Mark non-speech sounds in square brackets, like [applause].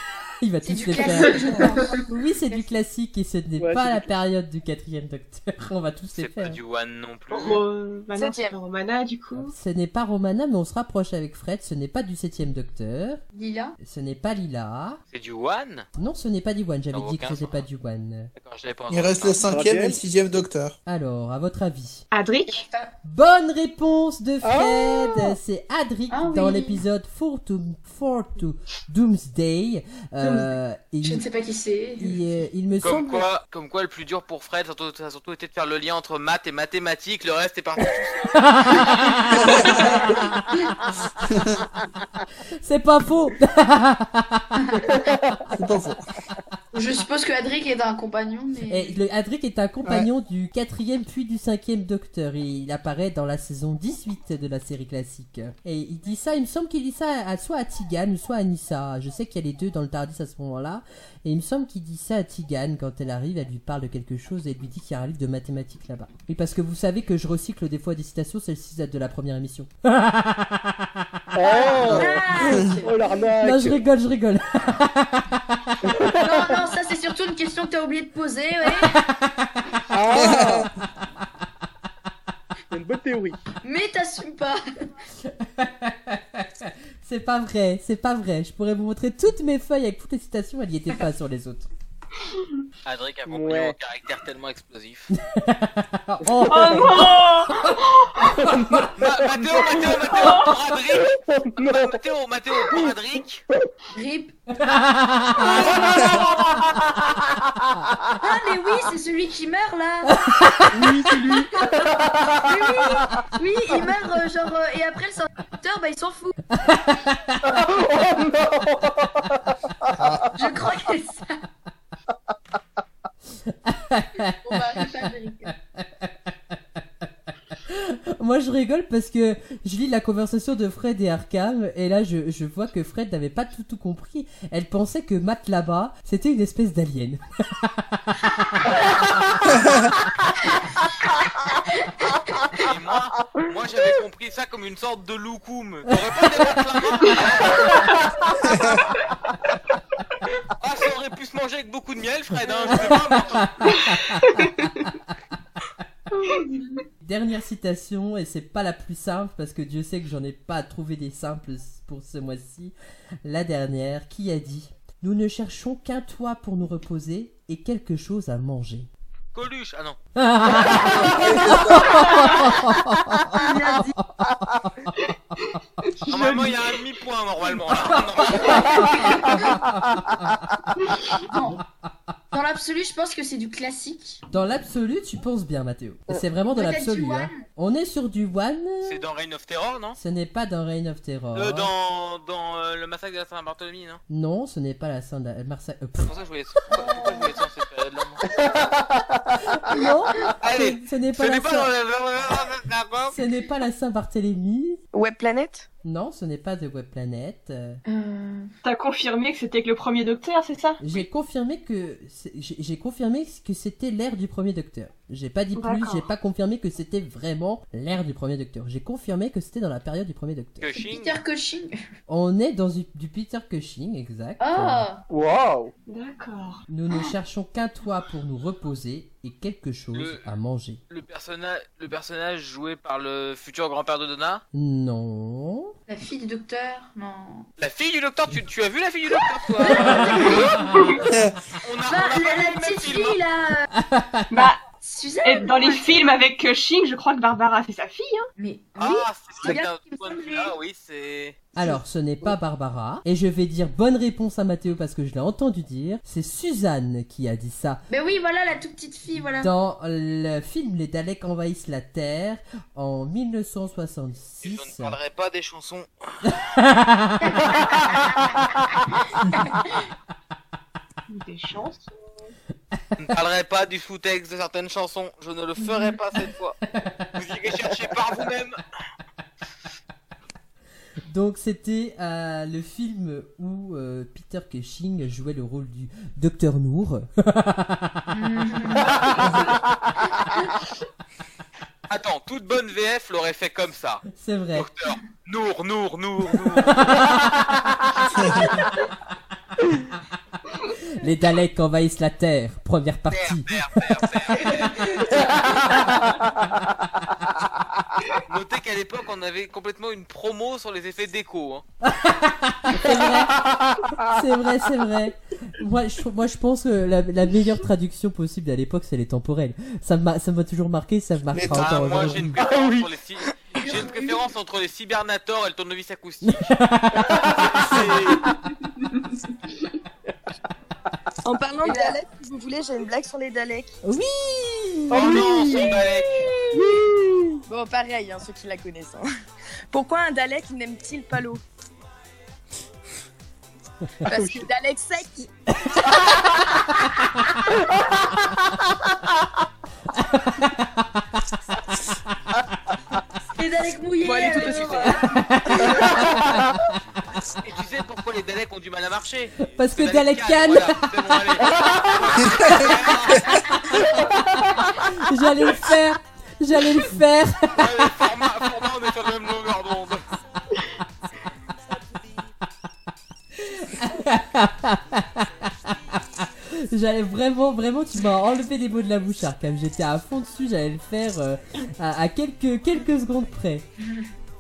Il va Ah. c'est tous du les classique, faire. je pense. Oui, c'est du classique et ce n'est Ouais, pas c'est la du- période du quatrième docteur. [laughs] On va tous les C'est pas faire. du one non plus. Ro- bah non, c'est Septième. pas Romana, du coup. Ce n'est pas Romana, mais on se rapproche avec Fred. Ce n'est pas du septième docteur. Lila. Ce n'est pas Lila. C'est du one Non, ce n'est pas du One. J'avais Non, dit que aucun. c'était pas du One. D'accord, je l'avais pas Il entendu. reste le cinquième et le sixième docteur. Alors, à votre avis Adric Bonne réponse de Fred C'est Adric Ah oui. dans l'épisode Four to, Four to Doomsday. Euh, Je ne il, sais pas qui c'est. il, euh, il me Comme semble... quoi, comme quoi, le plus dur pour Fred, ça a surtout été de faire le lien entre maths et mathématiques, le reste est parti. C'est pas faux C'est pas faux. Je suppose que Adric est un compagnon, mais. Et le Adric est un compagnon du quatrième puis du cinquième Docteur. Et il apparaît dans la saison 18 de la série classique. Et il dit ça, il me semble qu'il dit ça à, soit à Tigane, soit à Nissa. Je sais qu'il y a les deux dans le Tardis à ce moment-là. Et il me semble qu'il dit ça à Tigane quand elle arrive. Elle lui parle de quelque chose et elle lui dit qu'il y a un livre de mathématiques là-bas. Oui, parce que vous savez que je recycle des fois des citations. Celle-ci date de la première émission. [laughs] Ah, Oh, oh l'arnaque Non, je rigole, je rigole. [laughs] Non, non, ça c'est surtout une question que t'as oublié de poser, ouais. Ah [laughs] C'est une bonne théorie. Mais t'assumes pas. C'est pas vrai, c'est pas vrai. Je pourrais vous montrer toutes mes feuilles avec toutes les citations. Elle y était pas sur les autres. [laughs] Adric a compris Ouais. au caractère tellement explosif. Oh. Oh non Ma- Mathéo, Mathéo, Mathéo, Oh, pour Adric non Mathéo, Mathéo, pour Adric Rip. [laughs] Ah, mais oui, c'est celui qui meurt là. Oui, c'est lui Oui, oui, oui, il meurt, euh, genre, euh, et après le sénateur, bah il s'en fout. Oh, Je crois que c'est ça. Bon, bah, Rip Adric. Moi je rigole parce que je lis la conversation de Fred et Arkham et là je, je vois que Fred n'avait pas tout, tout compris. Elle pensait que Matt là-bas c'était une espèce d'alien. Et moi, moi j'avais compris ça comme une sorte de loukoum. T'aurais pas des Ah, ça aurait pu se manger avec beaucoup de miel, Fred, hein, je sais pas. moi. Dernière citation et c'est pas la plus simple parce que Dieu sait que j'en ai pas trouvé des simples pour ce mois-ci. La dernière qui a dit Nous ne cherchons qu'un toit pour nous reposer et quelque chose à manger. [laughs] Coluche, ah non. Normalement, il y a un demi-point, normalement. Là. Normalement. Non. Dans l'absolu, je pense que c'est du classique. Dans l'absolu, tu penses bien, Mathéo. Et C'est vraiment dans Peut-être l'absolu. du hein. one. On est sur du one. C'est dans Reign of Terror, non Ce n'est pas dans Reign of Terror. Euh, Dans, dans euh, le massacre de la Saint-Barthélemy, non Non, ce n'est pas la scène de Marseille. euh, C'est pff, pour ça que je voulais. Pourquoi, pourquoi je voulais sortir cette période-là moi non, Allez, ce n'est ce pas, n'est la pas Saint- dans ce n'est pas la Saint-Barthélemy. Web Planet Non, ce n'est pas de Web Planet. Euh, Euh, T'as confirmé que c'était que le premier docteur, c'est ça J'ai confirmé que c'est- j'ai j'ai confirmé que c'était l'ère du premier Docteur. J'ai pas dit plus. D'accord. J'ai pas confirmé que c'était vraiment l'ère du premier Docteur. J'ai confirmé que c'était dans la période du premier Docteur. Cushing. Peter Cushing. On est dans du, du Peter Cushing, exact. Ah, Waouh D'accord. Nous ne cherchons qu'un toit pour nous reposer et quelque chose Le- à manger. Le personnage, le personnage joué par le futur grand-père de Donna. Non. la fille du docteur. Non. La fille du docteur, tu, tu as vu la fille du docteur toi [laughs] On a, on Bah, a la, la le même petite film. hein. fille là. euh, Bah, et Suzanne. dans les films avec Cushing, je crois que Barbara, c'est sa fille, hein Mais oui. Ah, c'est c'est vrai que bien d'un ce qui me point de vue semblait. là, oui, c'est. Alors, ce n'est pas Barbara. Et je vais dire bonne réponse à Mathéo parce que je l'ai entendu dire. C'est Suzanne qui a dit ça Mais oui, voilà la toute petite fille, voilà. dans le film Les Daleks envahissent la Terre en Je ne 1966. parlerai pas des chansons. Des chances. Je ne parlerai pas du sous-texte de certaines chansons. Je ne le ferai pas cette fois. Vous irez chercher par vous-même. Donc c'était euh, le film où euh, Peter Cushing jouait le rôle du Docteur Noor. Attends, toute bonne VF l'aurait fait comme ça. [laughs] C'est vrai. Docteur, Nour, Nour, Nour, Nour. Les Daleks envahissent la Terre, première partie. Notez qu'à l'époque, on avait complètement une promo sur les effets d'écho. hein. C'est vrai, c'est vrai. Moi je, moi, je pense que la, la meilleure traduction possible à l'époque, c'est les temporels. Ça m'a ça m'a toujours marqué, ça me marquera Ah, encore moi, aujourd'hui. j'ai une préférence, pour les ci- j'ai une préférence entre les cybernators et le tournevis acoustique. En parlant de Daleks, si vous voulez, j'ai une blague sur les Daleks. Oui Oh non, son Dalek. Bon, pareil, hein, ceux qui la connaissent. hein. [laughs] Pourquoi un Dalek n'aime-t-il pas l'eau Parce que Dalek sec Les Daleks mouillés. Bon, allez, tout de alors. Et tu sais pourquoi les Daleks ont du mal à marcher Parce que Les Daleks Dalek calent, calent. voilà, c'est bon, [laughs] [laughs] allez. J'allais le faire J'allais le faire Ouais, format, format, on est sur la même longueur d'onde. J'allais vraiment, vraiment, tu m'as enlevé des mots de la bouche, Arkham. J'étais à fond dessus, j'allais le faire euh, à, à quelques, quelques secondes près.